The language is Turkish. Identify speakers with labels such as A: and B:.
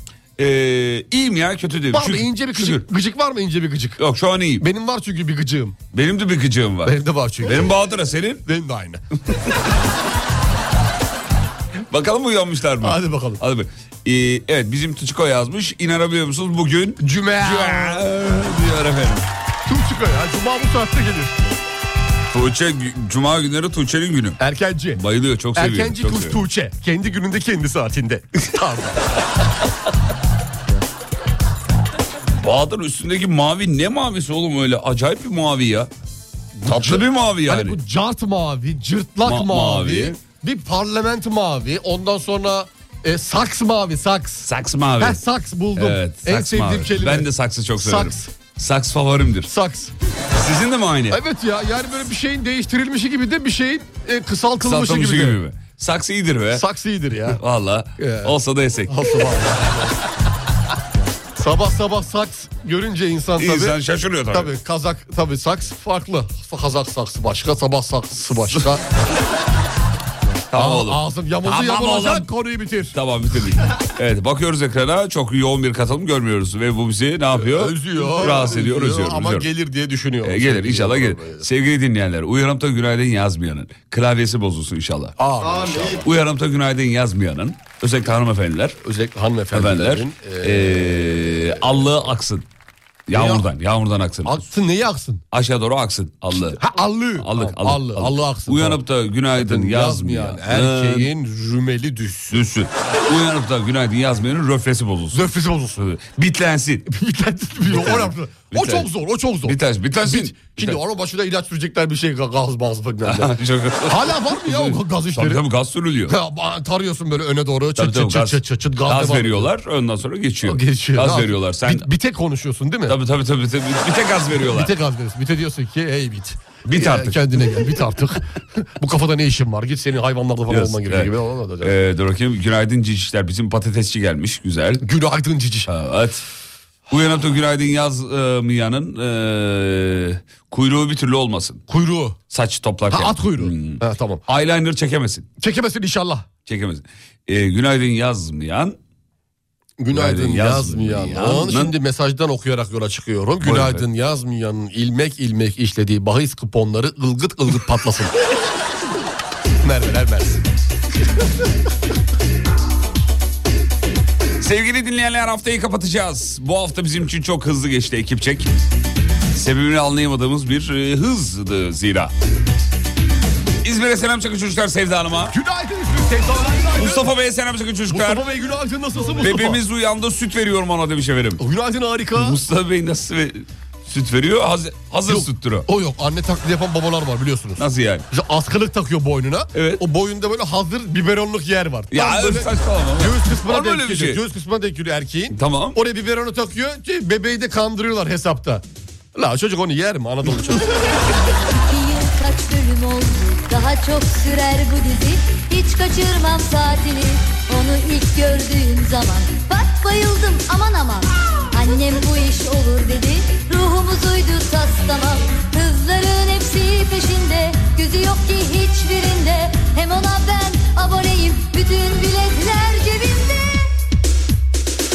A: Ee, iyiyim ya kötü değil.
B: Var mı
A: Şükür,
B: ince bir
A: şükür.
B: gıcık? Gıcık var mı ince bir gıcık?
A: Yok şu an iyiyim.
B: Benim var çünkü bir gıcığım.
A: Benim de bir gıcığım var.
B: Benim de var çünkü.
A: Benim Bahadır'a senin.
B: Benim de aynı.
A: Bakalım uyanmışlar mı?
B: Hadi bakalım.
A: Hadi be. Ee, evet bizim Tuçko yazmış. İnanabiliyor musunuz bugün?
B: Cüme.
A: Cüme diyor efendim.
B: Tüm çıkıyor ya. Cuma bu saatte gelir.
A: Tuğçe, gü- Cuma günleri Tuğçe'nin günü.
B: Erkenci.
A: Bayılıyor çok seviyor.
B: Erkenci
A: çok
B: kız
A: seviyor.
B: Tuğçe. Kendi gününde kendi saatinde. tamam.
A: Bahadır üstündeki mavi ne mavisi oğlum öyle acayip bir mavi ya. Tatlı bir mavi yani.
B: Hani bu cart mavi, cırtlak
A: Ma-
B: mavi,
A: mavi.
B: bir parlament mavi, ondan sonra e, saks mavi, saks.
A: Saks mavi.
B: Heh, saks buldum.
A: Evet,
B: en
A: saks
B: sevdiğim
A: mavi.
B: kelime.
A: Ben de saksı çok severim.
B: Saks.
A: Saks favorimdir.
B: Saks.
A: Sizin de mi aynı?
B: Evet ya yani böyle bir şeyin değiştirilmişi gibi de bir şeyin e, kısaltılmışı,
A: Satılmışı
B: gibi,
A: gibi,
B: de.
A: mi? Saks iyidir be.
B: Saks iyidir ya.
A: Valla.
B: Evet.
A: Olsa da yesek.
B: Asıl abi. sabah sabah saks görünce insan tabii.
A: İnsan şaşırıyor tabii.
B: Tabii Kazak tabii saks farklı. Kazak saksı başka, sabah saksı başka.
A: Tamam oğlum.
B: Ağzım yamuldu
A: Tamam
B: yamulacak
A: oğlum.
B: konuyu bitir.
A: Tamam bitirdik. evet bakıyoruz ekrana çok yoğun bir katılım görmüyoruz ve bu bizi ne yapıyor?
B: Özüyor.
A: Rahatsız ediyor,
B: üzüyor
A: özüyor.
B: Ama
A: üzüyor.
B: gelir diye düşünüyor.
A: E, gelir inşallah gelir. Sevgili dinleyenler uyanıp da günaydın yazmayanın klavyesi bozulsun inşallah.
B: Abi.
A: Uyanıp da günaydın yazmayanın özellikle hanımefendiler
B: Özellikle
A: efendiler
B: hanımefendilerin. E,
A: e, allığı aksın. Yağmurdan, yağmurdan aksın.
B: aksın neyi aksın?
A: Aşağı doğru aksın allığı.
B: Ha allı.
A: Allık,
B: Tamam,
A: allık,
B: allı. Allı aksın.
A: Uyanıp da günaydın
B: tamam.
A: yazmayan.
B: yazmayan
A: Erkeği.
B: erkeğin rümeli düşsün.
A: Düşsün. Uyanıp da günaydın yazmayanın röflesi bozulsun.
B: Zöfresi bozulsun.
A: Bitlensin.
B: Bir tane tutmuyor, o yaptı. O
A: Bir tane.
B: çok zor, o çok zor.
A: Biter, bitersin.
B: Bit- Şimdi onun başına ilaç sürecekler bir şey gaz bazı falan.
A: Çok...
B: Hala var mı ya o gaz
A: Tabii
B: işleri?
A: tabii gaz sürülüyor.
B: Ya, ba- tarıyorsun böyle öne doğru
A: Tabii
B: çıt
A: tabii
B: çıt çıt
A: gaz,
B: çıt çıt çıt gaz,
A: gaz
B: devam.
A: veriyorlar ondan sonra geçiyor.
B: O Geçiyor. Ne
A: Gaz
B: yap-
A: veriyorlar. Sen
B: Bit- bite konuşuyorsun değil mi?
A: tabii tabii tabii tabii. bir tek gaz veriyorlar.
B: Bite gaz veriyorsun. Bite diyorsun ki hey bit.
A: Bit
B: Ya,
A: artık.
B: Kendine gel bit artık. Bu kafada ne işin var? Git senin hayvanlarda falan
A: Biraz,
B: olman gibi.
A: evet.
B: gibi.
A: Ee, dur bakayım günaydın cicişler bizim patatesçi gelmiş güzel. Ee,
B: Günaydın ciciş.
A: Evet. Uyanıp da günaydın yazmayanın e, kuyruğu bir türlü olmasın.
B: Kuyruğu.
A: Saç toplarken.
B: Ha, at kuyruğu.
A: Hmm.
B: Ha, tamam.
A: Eyeliner çekemesin.
B: Çekemezsin inşallah.
A: Çekemesin. Ee, günaydın yazmayan.
B: Günaydın
A: Günaydın
B: yazmayan.
A: yazmayan.
B: Şimdi mesajdan okuyarak yola çıkıyorum. Günaydın yazmayanın ilmek ilmek işlediği bahis kuponları ılgıt ılgıt patlasın. Merveler versin.
A: Sevgili dinleyenler haftayı kapatacağız. Bu hafta bizim için çok hızlı geçti ekipçek. Sebebini anlayamadığımız bir e, hızdı zira. İzmir'e selam çakın çocuklar Sevda Hanım'a.
B: Günaydın üstün sevdalar.
A: Mustafa Bey'e selam çakın çocuklar.
B: Mustafa Bey günaydın nasılsın Mustafa?
A: Bebeğimiz uyandı süt veriyorum ona demiş efendim.
B: Günaydın harika.
A: Mustafa Bey nasıl ve- süt veriyor? Hazır, hazır
B: Yok,
A: süttür o.
B: O yok anne taklidi yapan babalar var biliyorsunuz.
A: Nasıl yani?
B: İşte askılık takıyor boynuna.
A: Evet.
B: O boyunda böyle hazır biberonluk yer var. Tam
A: Ya öf,
B: böyle
A: saçmalama.
B: Göğüs
A: Var
B: kısmına
A: mı öyle
B: denk
A: bir
B: geliyor.
A: şey?
B: Göğüs kısmına denk geliyor erkeğin.
A: Tamam.
B: Oraya biberonu takıyor. şey, Bebeği de kandırıyorlar hesapta. La çocuk onu yer mi Anadolu çocuk?
C: Piyaka kaç bölüm oldu Daha çok sürer bu dizi Hiç kaçırmam saatini Onu ilk gördüğüm zaman Bak bayıldım aman aman Annem bu iş olur dedi Ruhumuz uydu tas tamam Kızların hepsi peşinde Gözü yok ki hiçbirinde Hem ona ben aboneyim Bütün biletler cebimde